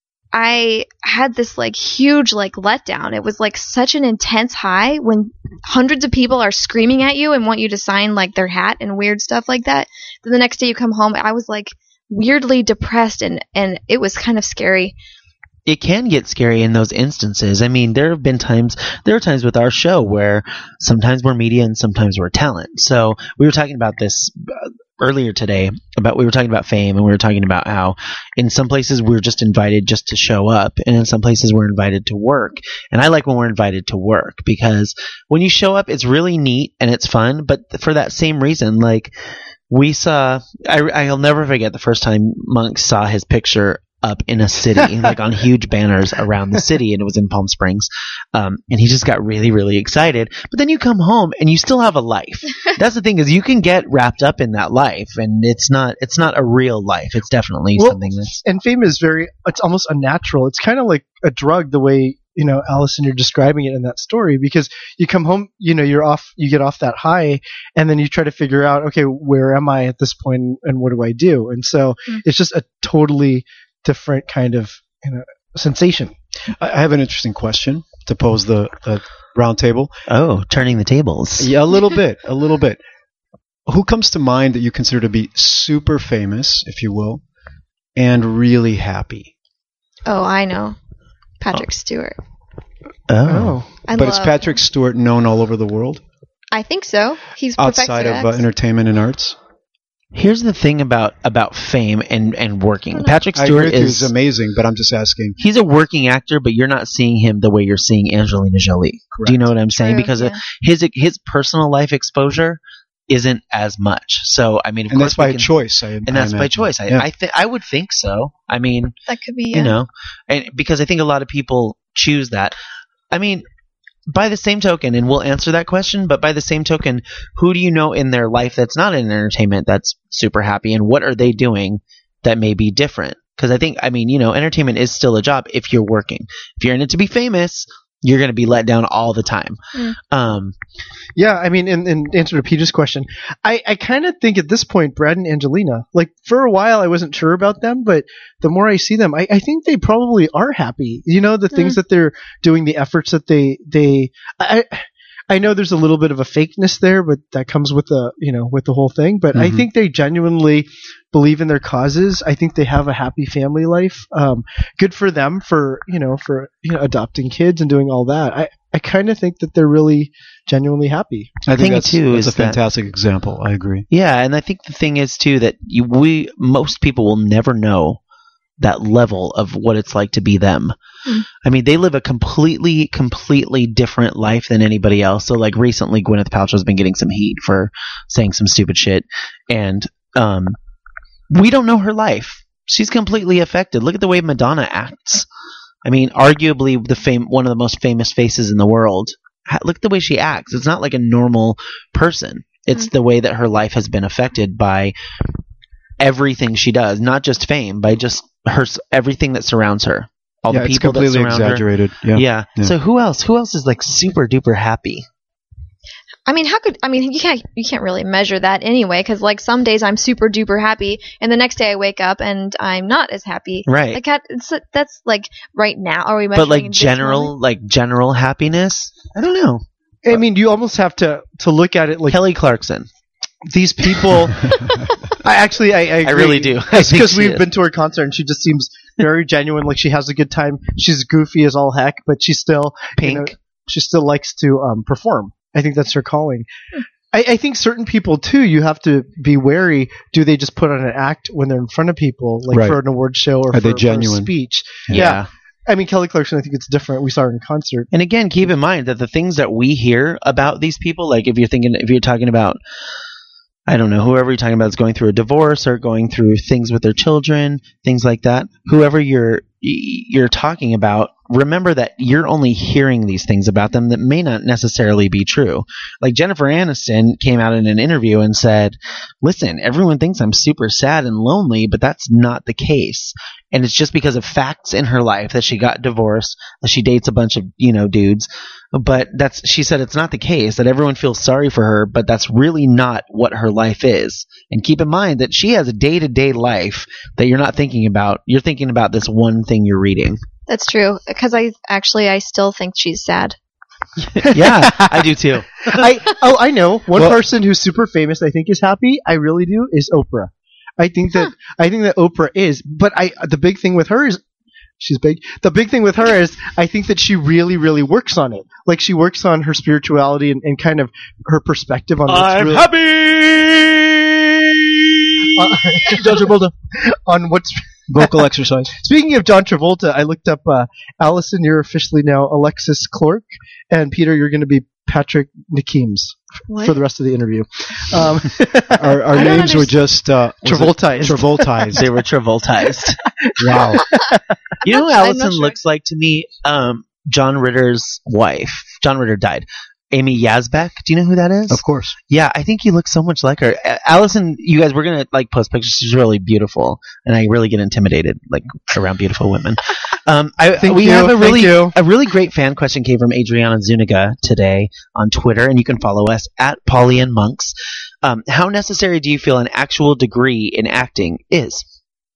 I had this like huge like letdown. It was like such an intense high when hundreds of people are screaming at you and want you to sign like their hat and weird stuff like that. Then the next day you come home, I was like weirdly depressed and and it was kind of scary. it can get scary in those instances. I mean, there have been times, there are times with our show where sometimes we're media and sometimes we're talent. So we were talking about this uh, earlier today about we were talking about fame and we were talking about how in some places we're just invited just to show up and in some places we're invited to work. And I like when we're invited to work because when you show up, it's really neat and it's fun. But for that same reason, like we saw, I, I'll never forget the first time Monk saw his picture up in a city, like on huge banners around the city, and it was in Palm Springs. Um, and he just got really, really excited. But then you come home and you still have a life. That's the thing is you can get wrapped up in that life, and it's not it's not a real life. It's definitely Well, something that's and fame is very it's almost unnatural it's kind of like a drug the way you know allison you're describing it in that story because you come home you know you're off you get off that high and then you try to figure out okay where am i at this point and what do i do and so Mm. it's just a totally different kind of you know sensation I I have an interesting question to pose the, the round table. oh, turning the tables. Yeah, a little bit, a little bit. Who comes to mind that you consider to be super famous, if you will, and really happy? Oh, I know. Patrick Stewart. Oh, I but it's love- Patrick Stewart known all over the world I think so. He's outside of uh, perfected X. entertainment and arts. here's the thing about about fame and and working. Patrick I agree Stewart with you, he's is. amazing, but I'm just asking. He's a working actor, but you're not seeing him the way you're seeing Angelina Jolie. Do you know what I'm saying? True, Because uh, yeah. his his personal life exposure isn't as much. So I mean, of and course, that's by we can- choice. I, and that's by choice. I Yeah. I, th- I would think so. I mean, that could be you yeah. know, and because I think a lot of people choose that. I mean, by the same token, and we'll answer that question. But by the same token, who do you know in their life that's not in entertainment that's super happy, and what are they doing that may be different? Because I think, I mean, you know, entertainment is still a job if you're working. If you're in it to be famous, you're going to be let down all the time. Mm. Um, Yeah, I mean, in, in answer to Peter's question, I, I kind of think at this point, Brad and Angelina, like for a while, I wasn't sure about them, but the more I see them, I, I think they probably are happy. You know, the things that they're doing, the efforts that they they. I, I- I know there's a little bit of a fakeness there, but that comes with the you know with the whole thing. But I Mhm. think they genuinely believe in their causes. I think they have a happy family life. Um, good for them for you know for you know adopting kids and doing all that. I I kind of think that they're really genuinely happy. I thing think that's, too that's is a that- fantastic example. I agree. yeah, and I think the thing is too that you, we most people will never know that level of what it's like to be them. Mm. I mean, they live a completely, completely different life than anybody else. So, like recently, Gwyneth Paltrow's been getting some heat for saying some stupid shit, and um, we don't know her life. She's completely affected. Look at the way Madonna acts. I mean, arguably the fame, one of the most famous faces in the world. Ha- Look at the way she acts. It's not like a normal person. It's the way that her life has been affected by everything she does, not just fame, by just her s- everything that surrounds her, all yeah, the it's people that completely surround her. exaggerated. Yeah. Yeah. Yeah. So who else? Who else is like super duper happy? I mean, how could I mean you can't you can't really measure that anyway because like some days I'm super duper happy and the next day I wake up and I'm not as happy. Right. Like that- it's, that's like right now. Are we measuring? but like this moment? general, like general happiness. I don't know. I mean, you almost have to to look at it like Kelly Clarkson. these people. I actually, I I, I agree. really do. I think because she we've is. been to her concert and she just seems very genuine. Like she has a good time. She's goofy as all heck, but she still pink. know, she still likes to um, perform. I think that's her calling. I, I think certain people too. You have to be wary. Do they just put on an act when they're in front of people, like Right. for an award show or Are for, they for a genuine? speech? Yeah. yeah. I mean, Kelly Clarkson. I think it's different. We saw her in concert. And again, keep in mind that the things that we hear about these people, like if you're thinking, if you're talking about, I don't know, whoever you're talking about is going through a divorce or going through things with their children, things like that. Whoever you're y- you're talking about, remember that you're only hearing these things about them that may not necessarily be true. Like Jennifer Aniston came out in an interview and said, "Listen, everyone thinks I'm super sad and lonely, but that's not the case." And it's just because of facts in her life that she got divorced, that she dates a bunch of you know dudes but that's she said it's not the case that everyone feels sorry for her but that's really not what her life is and keep in mind that she has a day-to-day life that you're not thinking about you're thinking about this one thing you're reading That's true because I actually I still think she's sad. yeah i do too I oh I know one Well- person who's super famous. I think is happy. I really do is Oprah. I think that I think that Oprah is. But I the big thing with her is she's big. The big thing with her is I think that she really really works on it. Like she works on her spirituality and, and kind of her perspective on what's really, happy. John Travolta on what's Vocal exercise. Speaking of John Travolta, I looked up uh, Allison. You're officially now Alexis Clark, and Peter, you're going to be Patrick Nikims What? for the rest of the interview. Um, Our, our I don't names were just uh, was it Travolta. Travoltize. they were travoltized wow. you know who I'm not allison sure. looks like to me um, john ritter's wife john ritter died amy yazbek do you know who that is Of course. Yeah, I think you look so much like her. A- Allison, you guys, we're gonna like post pictures. She's really beautiful, and I really get intimidated like around beautiful women. Um, I Thank we you, have a thank really you. a really great fan question came from Adriana Zuniga today on Twitter, and you can follow us at Polly and Monks. Um, how necessary do you feel an actual degree in acting is?